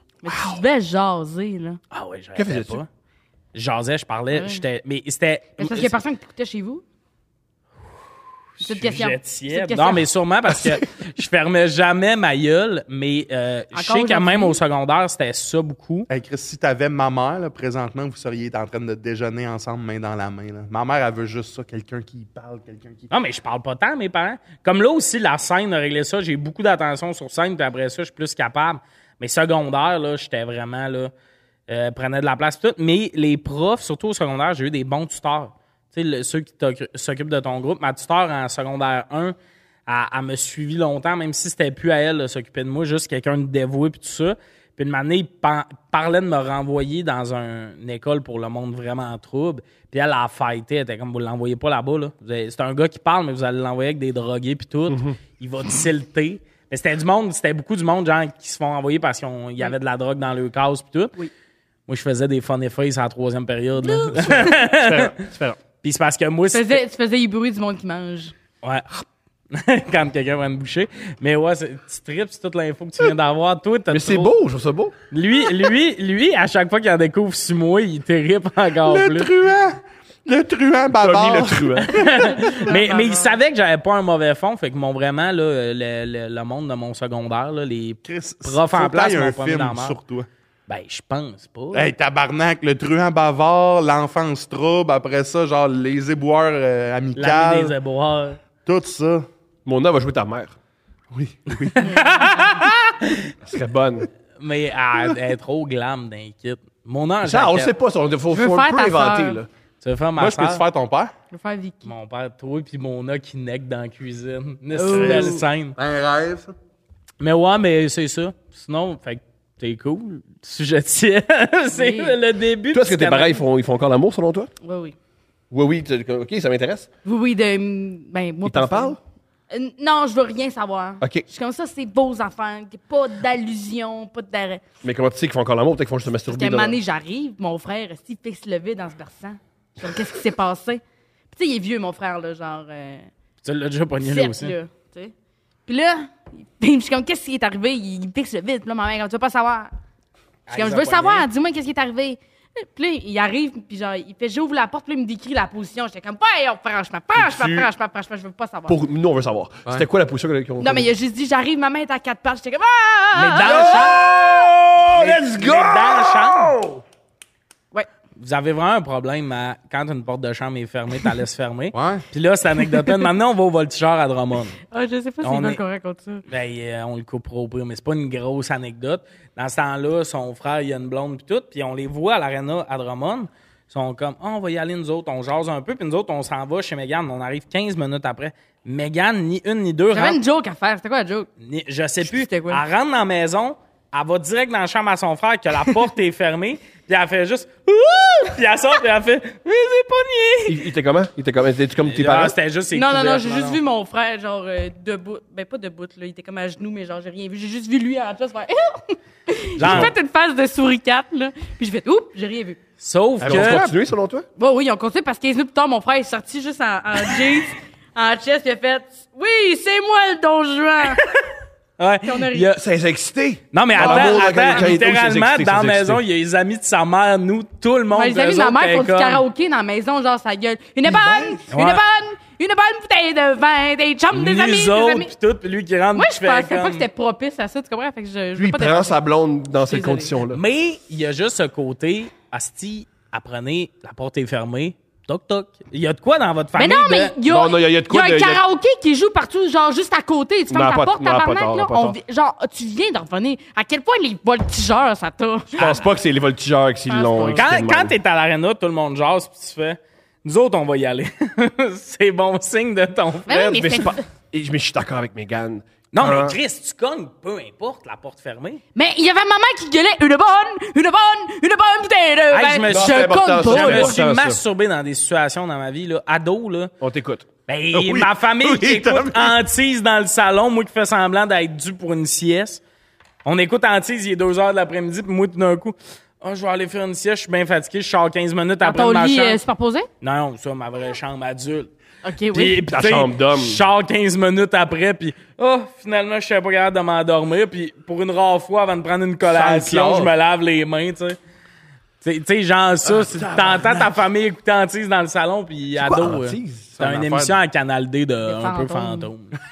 Mais tu devais jaser, là. Ah ouais, je Que faisais-tu? pas. Je jasais, je parlais, Ah Ouais. j'étais. Mais c'était. Mais c'est parce qu'il y a personne qui t'écoutait chez vous. C'est une question. Sujet C'est une tiède. question. Non, mais sûrement parce que je fermais jamais ma gueule, mais euh, je Encore sais que aujourd'hui? même au secondaire, c'était ça beaucoup. Hey, Chris, si t'avais ma mère, là, présentement, vous seriez en train de déjeuner ensemble, main dans la main. là. Ma mère, elle veut juste ça, quelqu'un qui parle, quelqu'un qui... Non, mais je parle pas tant à mes parents. Comme là aussi, la scène a réglé ça. J'ai beaucoup d'attention sur scène, puis après ça, je suis plus capable. Mais secondaire, là, j'étais vraiment là. euh, prenait de la place tout. Mais les profs, surtout au secondaire, j'ai eu des bons tuteurs. Tu sais, le- ceux qui t'occu- s'occupent de ton groupe. Ma tuteur en secondaire 1, elle, elle me suivi longtemps, même si c'était plus à elle de s'occuper de moi, juste quelqu'un de dévoué puis tout ça. Puis une année, il pen- parlait de me renvoyer dans un- une école pour le monde vraiment en trouble. Puis elle a fighté, elle était comme vous l'envoyez pas là-bas. Là. Vous avez- C'est un gars qui parle, mais vous allez l'envoyer avec des drogués puis tout. Il va te silter. Mais c'était du monde, c'était beaucoup du monde, genre, qui se font envoyer parce qu'il y avait de la drogue dans le case puis tout. Moi, je faisais des funny face à la troisième période. là. Différent. Puis c'est parce que moi, Tu c'était... faisais, tu faisais les bruits du monde qui mange. Ouais. Quand quelqu'un va me boucher. Mais ouais, c'est- tu tripes, c'est toute l'info que tu viens d'avoir. Toi, t'as Mais c'est trop- beau, je trouve ça beau. Lui, lui, lui, à chaque fois qu'il en découvre six mois, il tripe encore Le plus. truand! Le truand Tommy bavard! le truand. Mais, mais il savait que j'avais pas un mauvais fond, fait que mon vraiment, là, euh, le, le- le monde de mon secondaire, là, les Chris, profs faut en que place t'ailles m'ont un pas mis dans la film merde. sur toi. Ben, je pense pas. Hey, tabarnak, le truand bavard, l'enfance trouble, après ça, genre les éboueurs euh, L'ami des amicales, éboires. tout ça. Mon homme va jouer ta mère. Oui. Elle serait bonne. Mais elle, elle est trop glam d'un kit. Mon ange, Ça, on elle- sait pas. ça, On faut, veux faut faire un peu ta inventer, sœur. là. Tu veux faire ma Moi, je peux te sœur? faire ton père? Je vais faire Vicky. Mon père, toi, puis Mona qui neck dans la cuisine. Oh. Une si belle scène. Un rêve, ça. Mais ouais, mais c'est ça. Sinon, fait que t'es cool. Sujet tiède. c'est Oui. le début. Toi, est-ce que tes parents, pareil ils font, ils font encore l'amour, selon toi? Oui, oui. Oui, oui. tu- OK, ça m'intéresse. Oui, oui, de. Ben, moi, Ils t'en personne. parlent? Euh, non, je veux rien savoir. OK. Je suis comme ça, c'est beaux enfants. Pas d'allusion, pas d'arrêt. Mais comment tu sais qu'ils font encore l'amour? Peut-être qu'ils font juste se Parce masturber. qu'à un devant- moment donné, j'arrive, mon frère, s'il fixe le vide en se berçant. Je suis comme, qu'est-ce qui s'est passé? Puis, tu sais, il est vieux, mon frère, là, genre. euh, Tu l'as déjà pogné là sept, aussi. là, tu sais. Puis là, il- je suis comme, qu'est-ce qui est arrivé? Il il fixe le vide. Puis là, ma mère, comme, tu veux pas savoir. Je suis comme, Ah, ils je ont veux pas savoir, aimé. dis-moi qu'est-ce qui est arrivé. Puis là, il arrive, puis genre, il fait, j'ouvre la porte, puis là, il me décrit la position. J'étais comme, ben, franchement, franchement, tu- franchement, franchement, je veux pas savoir. Pour... Nous, on veut savoir. C'était quoi la position que- qu'on Non, mais il a juste dit, j'arrive, ma main est à quatre pattes. J'étais comme, ah! Mais dans ah, la ah, chambre, Oh! Mais- Let's mais go! dans la chambre. Ouais. vous avez vraiment un problème à- quand une porte de chambre est fermée, t'as laisses fermer. Ouais. Puis là, c'est anecdote. Maintenant, on va au voltigeur à Drummond. Ah, je sais pas si On c'est est- qu'on raconte ça. Ben, euh, on le coupera au pire, mais c'est pas une grosse anecdote. Dans ce temps-là, son frère, il a une blonde puis tout, puis on les voit à l'aréna à Drummond. Ils sont comme, Ah, on va y aller nous autres, on jase un peu, puis nous autres, on s'en va chez Mégane. On arrive 15 minutes après. Mégane, ni une ni deux, J'avais rentre- une joke à faire. C'était quoi la joke? ni- je sais plus, c'était elle quoi. rentre dans la maison, elle va direct dans la chambre à son frère que la porte est fermée, puis elle fait juste, Ouh! puis elle sort, puis elle fait, mais c'est Il il était comment? Il était comment? Était-tu comme tes pogné! Ah, parents? c'était juste ses Non, non, non, couvertes, j'ai juste vu mon frère, genre, euh, debout. Ben, pas debout, là. Il était comme à genoux, mais genre, j'ai rien vu. J'ai juste vu lui en train de se faire. Genre- J'ai fait une phase de souricate, là. Puis j'ai fait, oups, j'ai rien vu. Sauf Ils vont que, continuer, selon toi? Bon, oui, ils ont continué parce 15 minutes plus tard, mon frère est sorti juste en, en jeans, en chest, puis il a fait, oui, c'est moi le don Juan. ouais, on a ri. il y a- Ça les a excités. Non, mais Dans attends, l'amour, dans attends, la- littéralement, c'est excité, dans la c'est maison, il excité. y a les amis de sa mère, nous, tout le monde. Ben, les eux amis de ma autres, mère font du t'es comme- karaoké dans la maison, genre, sa gueule. Une bonne, une Ouais. bonne, une bonne bouteille de vin, des chambres, des Nous amis, des autres, amis. pis tout, pis lui qui rentre, Moi, pis je fais pensais pas comme- que c'était propice à ça, tu comprends? Fait que je, je Lui, veux il pas prend sa blonde dans ces Désolé. conditions-là. Mais il y a juste ce côté, Asti, apprenez, la porte est fermée, toc toc. Il y a de quoi dans votre Mais famille? non, de- mais il y a, Non, non, il y a- il y a de quoi il y a de- un il y a- karaoké qui joue partout, genre juste à côté. Tu Non, fermes ta pas- porte, non, pas tard, tabarnak, là. pas tard. on vi- Genre, tu viens de revenir. À quel point les voltigeurs, ça t'a. Je pense pas que c'est les voltigeurs qui pense l'ont pas. excité Quand, de quand même. t'es à l'aréna, tout le monde jase, pis tu fais, nous autres, on va y aller. c'est bon signe de ton frère. Ben oui, Mais c'est- c'est pas- Et je mais je suis d'accord avec Megan. Non, mais Hein? Chris, tu cognes, peu importe, la porte fermée. Mais il y avait maman qui gueulait une bonne, une bonne, une bonne bouteille de Hey, vin. je me suis- c'est je important, compte ça, pas, Je me c'est là. important. suis ça. masturbé dans des situations dans ma vie, là, ado, là. On t'écoute. Ben, Ah oui. ma famille Oui, qui écoute t'as- Antise dans le salon, moi qui fais semblant d'être dû pour une sieste. On écoute Antise, il est 2 heures de l'après-midi, puis moi, tout d'un coup, Ah, je vais aller faire une sieste, je suis bien fatigué, je sors 15 minutes Dans après ton de ma lit euh, chambre. superposé? Non, ça, ma vraie chambre adulte. OK, Puis, oui. puis, Ta tu sais, chambre d'homme. Je sors 15 minutes après, puis oh, finalement, je suis pas capable de m'endormir. Puis pour une rare fois, avant de prendre une Sans le collation, corps. je me lave les mains, tu sais. Tu sais- tu sais, genre ça, si t'entends ta famille écouter Antise dans le salon, puis ado. euh, Antise? C'est T'as une une affaire émission à Canal D de un peu fantômes. fantôme.